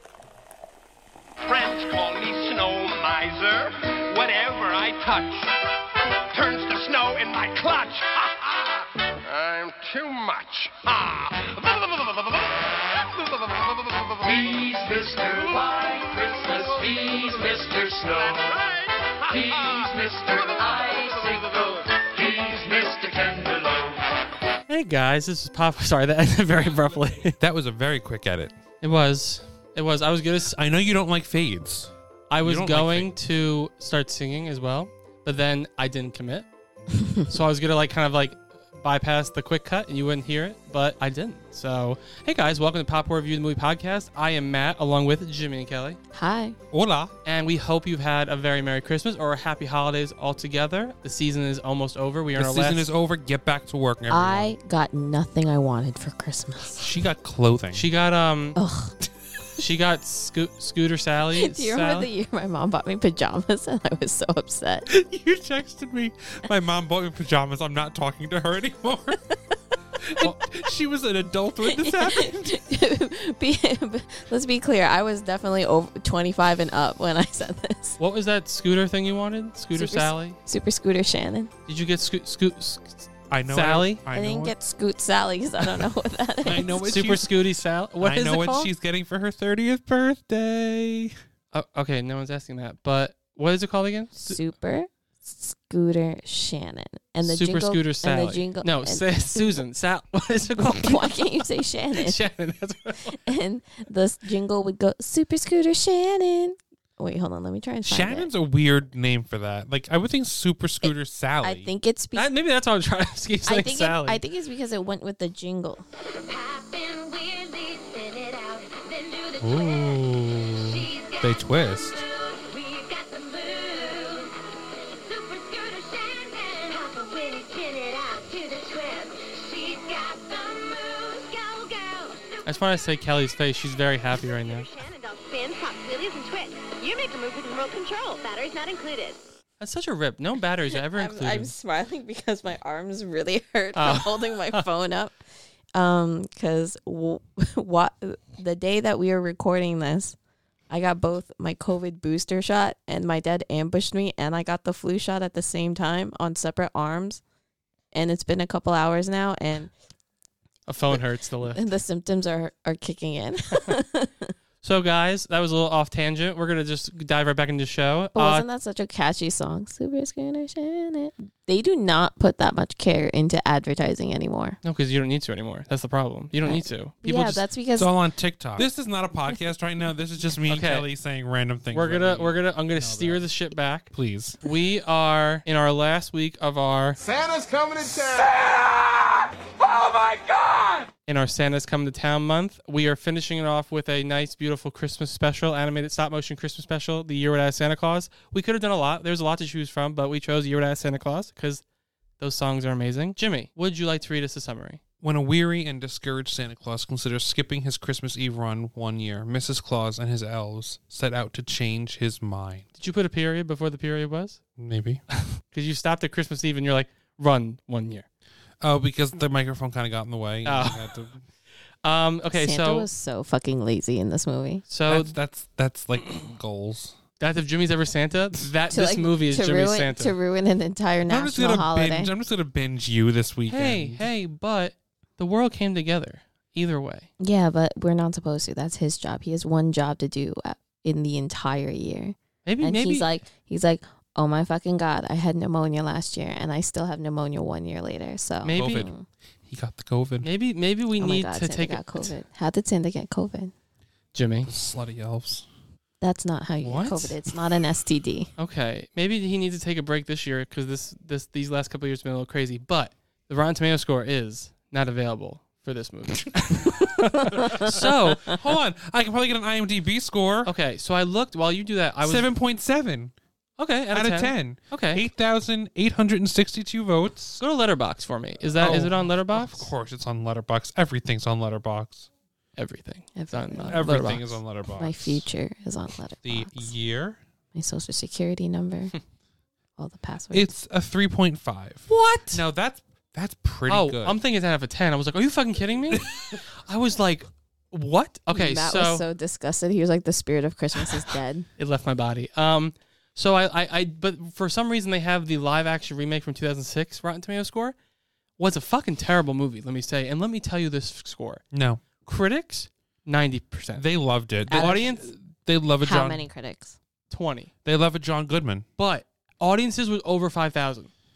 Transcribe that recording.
Friends call me Snow Miser. Whatever I touch turns to snow in my clutch. I'm too much. He's Mr. White Christmas. He's Mr. Snow. He's Mr. Icicle. He's Mr. Tenderloin. Hey guys, this is Pop. Sorry, that ended very abruptly. That was a very quick edit. It was. It was. I was gonna. s- I know you don't like fades. I was don't like going to start singing as well, but then I didn't commit. so I was gonna like kind of like bypass the quick cut and you wouldn't hear it, but I didn't. So hey guys, welcome to Pop War Review the Movie Podcast. I am Matt along with Jimmy and Kelly. Hi. Hola. And we hope you've had a very Merry Christmas or a happy holidays altogether. The season is almost over. We are The in our season last is over. Get back to work, everyone. I got nothing I wanted for Christmas. She got clothing. She got um Ugh. she got sco- scooter Sally. Do you remember the Sally- year my mom bought me pajamas and I was so upset? you texted me. My mom bought me pajamas. I'm not talking to her anymore. Oh, she was an adult when this happened. be, let's be clear. I was definitely over 25 and up when I said this. what was that scooter thing you wanted? Scooter Super- Sally? Super Scooter Shannon. Did you get scoot scoot sc- I know. Sally? I, I, I know. didn't what- get Scoot Sally because I don't know what that is. I know what Super she's. Scooty Sally? What I is know it what called? she's getting for her 30th birthday. Oh, okay, no one's asking that. But what is it called again? S- Super Scooter Shannon. And the Super jingle, Scooter and Sally. the jingle, no, and- Sa- Susan. Sal. What is it called? Why can't you say Shannon? Shannon. That's what I want. and the jingle would go Super Scooter Shannon. Wait, hold on. Let me try and find Shannon's it. a weird name for that. Like I would think Super Scooter Sally. I think it's because That- maybe that's how I'm trying to keep I saying think it, Sally. I think it's because it went with the jingle. Ooh. They twist. I just want to say Kelly's face. She's very happy right now. Shannon Doll spins, pops wheelies, and twists. You make a move with remote control. Batteries not included. That's such a rip. No batteries are ever I'm, included. I'm smiling because my arms really hurt Oh. from holding my phone up. Um, because w- wa- the day that we were recording this, I got both my COVID booster shot and my dad ambushed me, and I got the flu shot at the same time on separate arms. And it's been a couple hours now, and a phone hurts the lift. the symptoms are are kicking in. So, guys, that was a little off tangent. We're gonna just dive right back into the show. Uh, But wasn't that such a catchy song? Super Scooter Shannon. They do not put that much care into advertising anymore. no, because you don't need to anymore. That's the problem. You don't need to. People Uh, yeah, just. that's because it's all on TikTok. This is not a podcast right now. This is just me and Okay. Kelly saying random things. we're that gonna we- we're gonna I'm gonna steer the shit back. please. We are in our last week of our Santa's coming to town. in our Santa's Come to Town month. We are finishing it off with a nice, beautiful Christmas special, animated stop motion Christmas special, The Year Without a Santa Claus. We could have done a lot. There's a lot to choose from, but we chose The Year Without a Santa Claus because those songs are amazing. Jimmy, would you like to read us a summary? When a weary and discouraged Santa Claus considers skipping his Christmas Eve run one year, Mrs. Claus and his elves set out to change his mind. Did you put a period before the period was? Maybe. Because you stopped at Christmas Eve and you're like, run one year. Oh, because the microphone kind of got in the way. and Oh. I had to- Um, okay, Santa so was so fucking lazy in this movie. so that's, that's that's like goals. that's if Jimmy's ever Santa. That Uh, this movie is to Jimmy's ruin, Santa. To ruin an entire I'm just national gonna holiday. binge. I'm just gonna binge you this weekend. hey, hey, but the world came together either way. Yeah, but we're not supposed to. That's his job. He has one job to do uh, in the entire year. Maybe And maybe he's like, he's like, oh my fucking god, I had pneumonia last year, and I still have pneumonia one year later. So Maybe- COVID. He got the COVID. Maybe maybe we oh my need god, to Santa take got COVID. How did Santa get COVID? Jimmy. Slutty elves. That's not how you What? get COVID. It's not an STD. Okay, maybe he needs to take a break this year because this this these last couple of years have been a little crazy. But the Rotten Tomato score is not available for this movie. so Hold on, I can probably get an IMDb score. okay, so I looked while you do that. I was Seven point seven okay out of ten. Okay, Eight thousand eight hundred and sixty-two votes. go to Letterbox for me. Is that is Oh, it on Letterbox? Of course, it's on Letterbox. Everything's on Letterbox. Everything. It's on Letterboxd. Everything is on Letterboxd. My future is on Letterboxd. The year? My social security number. all the passwords. It's a 3.5. What? Now that's that's pretty oh, good. I'm thinking 10 out of 10. I was like, are you fucking kidding me? I was like, what? Okay, Matt so. was so disgusted. He was like, "The spirit of Christmas is dead." It left my body. Um, so I, I, I, but for some reason they have the live action remake from 2006 Rotten Tomato score. Was a fucking terrible movie. Let me say, and let me tell you this score. No. Critics, ninety percent. They loved it. The Out of- audience, they love a How John. many critics? Twenty, They love a John Goodman. but audiences was over 5,000.